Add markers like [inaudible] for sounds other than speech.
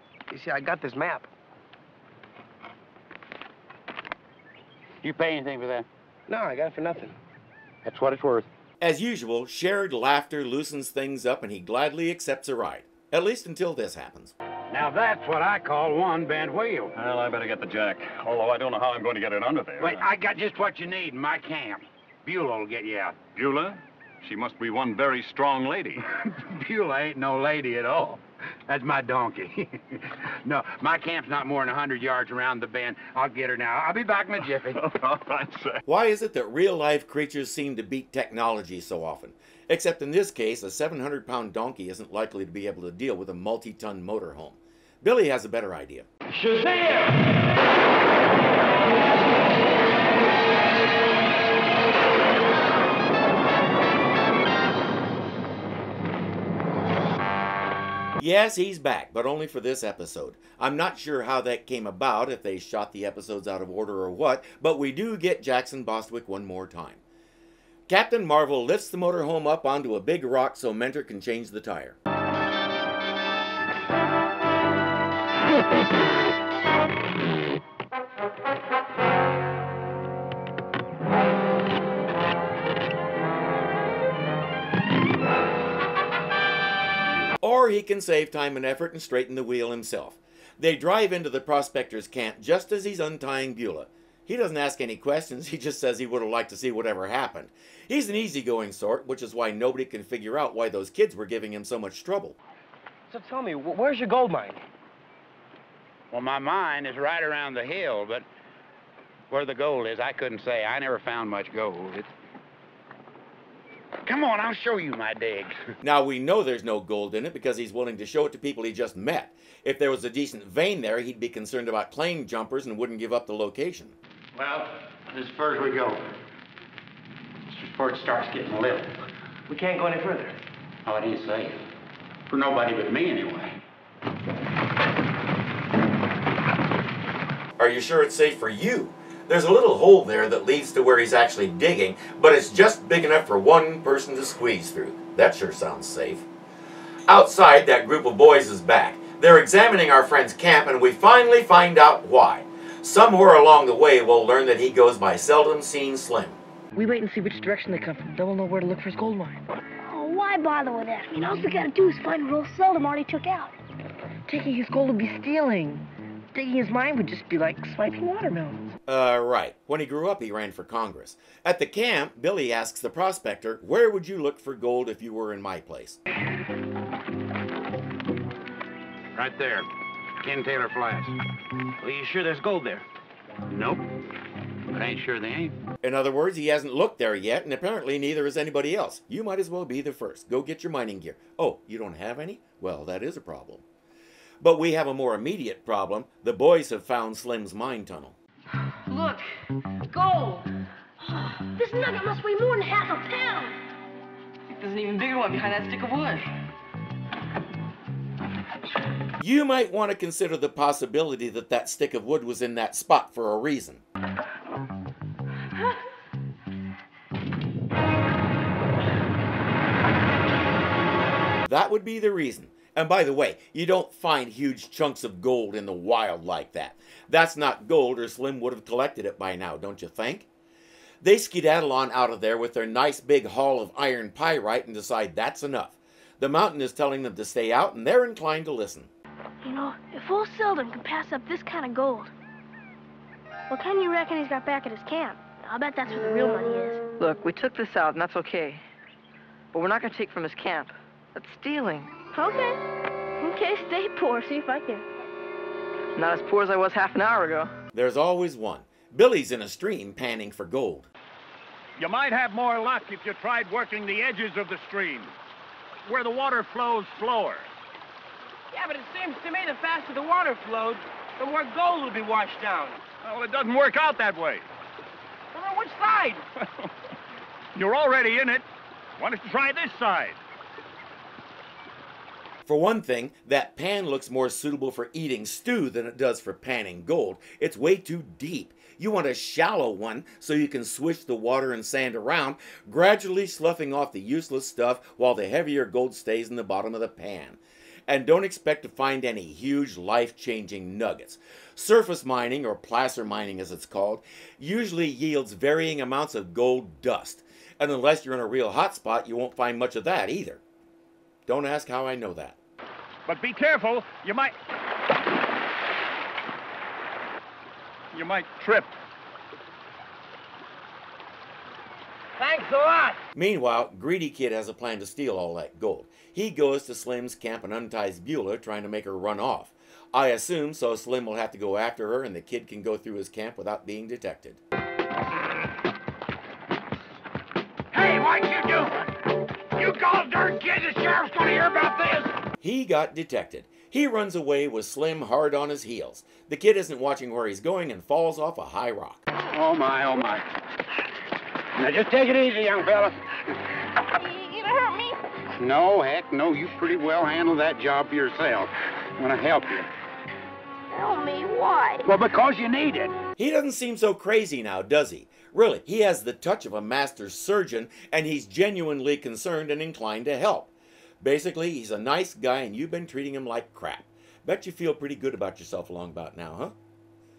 You see, I got this map. You pay anything for that? No, I got it for nothing. That's what it's worth. As usual, shared laughter loosens things up and he gladly accepts a ride. At least until this happens. Now that's what I call one bent wheel. Well, I better get the jack. Although I don't know how I'm going to get it under there. Wait, I got just what you need in my camp. Beulah will get you out. Beulah? She must be one very strong lady. [laughs] Beulah ain't no lady at all. That's my donkey. [laughs] no, my camp's not more than a 100 yards around the bend. I'll get her now. I'll be back in a jiffy. [laughs] All right, sir. Why is it that real life creatures seem to beat technology so often? Except in this case, a 700 pound donkey isn't likely to be able to deal with a multi ton motorhome. Billy has a better idea. Shazam! Yes, he's back, but only for this episode. I'm not sure how that came about, if they shot the episodes out of order or what, but we do get Jackson Bostwick one more time. Captain Marvel lifts the motorhome up onto a big rock so Mentor can change the tire. Or he can save time and effort and straighten the wheel himself. They drive into the prospector's camp just as he's untying Beulah. He doesn't ask any questions, [laughs] he just says he would have liked to see whatever happened. He's an easygoing sort, which is why nobody can figure out why those kids were giving him so much trouble. So tell me, where's your gold mine? Well, my mine is right around the hill, but where the gold is, I couldn't say. I never found much gold. It's... Come on, I'll show you my digs. [laughs] Now we know there's no gold in it because he's willing to show it to people he just met. If there was a decent vein there, he'd be concerned about claim jumpers and wouldn't give up the location. Well, as far as we go. Just before it starts getting little. We can't go any further. Oh, it ain't safe. For nobody but me, anyway. Are you sure it's safe for you? There's a little hole there that leads to where he's actually digging, but it's just big enough for one person to squeeze through. That sure sounds safe. Outside, that group of boys is back. They're examining our friend's camp, and we finally find out why. Somewhere along the way, we'll learn that he goes by Seldom Seen Slim. We wait and see which direction they come from. Then we'll know where to look for his gold mine. Oh, why bother with that? I mean, all we gotta do is find what old Seldom already took out. Taking his gold would be stealing. Digging his mind would just be like swiping watermelons. Uh, right. When he grew up, he ran for Congress. At the camp, Billy asks the prospector, Where would you look for gold if you were in my place? Right there. Ken Taylor Flats. Are you sure there's gold there? Nope. But I ain't sure they ain't. In other words, he hasn't looked there yet, and apparently neither has anybody else. You might as well be the first. Go get your mining gear. Oh, you don't have any? Well, that is a problem. But we have a more immediate problem. The boys have found Slim's mine tunnel. Look, gold. This nugget must weigh more than half a pound. There's an even bigger one behind that stick of wood. You might want to consider the possibility that that stick of wood was in that spot for a reason. That would be the reason. And by the way, you don't find huge chunks of gold in the wild like that. That's not gold, or Slim would have collected it by now, don't you think? They skedaddle on out of there with their nice big haul of iron pyrite and decide that's enough. The mountain is telling them to stay out, and they're inclined to listen. You know, if old Seldom can pass up this kind of gold, what kind do you reckon he's got back at his camp? I'll bet that's where the real money is. Look, we took this out, and that's okay. But we're not going to take from his camp. That's stealing. Okay. Okay, stay poor. See if I can. Not as poor as I was half an hour ago. There's always one. Billy's in a stream panning for gold. You might have more luck if you tried working the edges of the stream, where the water flows slower. Yeah, but it seems to me the faster the water flowed, the more gold will be washed down. Well, it doesn't work out that way. Well, on which side? [laughs] You're already in it. Why don't you try this side? For one thing, that pan looks more suitable for eating stew than it does for panning gold. It's way too deep. You want a shallow one so you can swish the water and sand around, gradually sloughing off the useless stuff while the heavier gold stays in the bottom of the pan. And don't expect to find any huge life changing nuggets. Surface mining, or placer mining as it's called, usually yields varying amounts of gold dust. And unless you're in a real hot spot, you won't find much of that either. Don't ask how I know that. But be careful. You might. You might trip. Thanks a lot. Meanwhile, Greedy Kid has a plan to steal all that gold. He goes to Slim's camp and unties Beulah, trying to make her run off. I assume so Slim will have to go after her and the kid can go through his camp without being detected. Hey, what'd you do? You call hear about this. He got detected. He runs away with Slim hard on his heels. The kid isn't watching where he's going and falls off a high rock. Oh, my, oh, my. Now, just take it easy, young fella. You gonna hurt me? No, heck, no. You pretty well handle that job for yourself. I'm gonna help you. Tell me why. Well, because you need it. He doesn't seem so crazy now, does he? Really, he has the touch of a master surgeon and he's genuinely concerned and inclined to help. Basically, he's a nice guy and you've been treating him like crap. Bet you feel pretty good about yourself along about now, huh?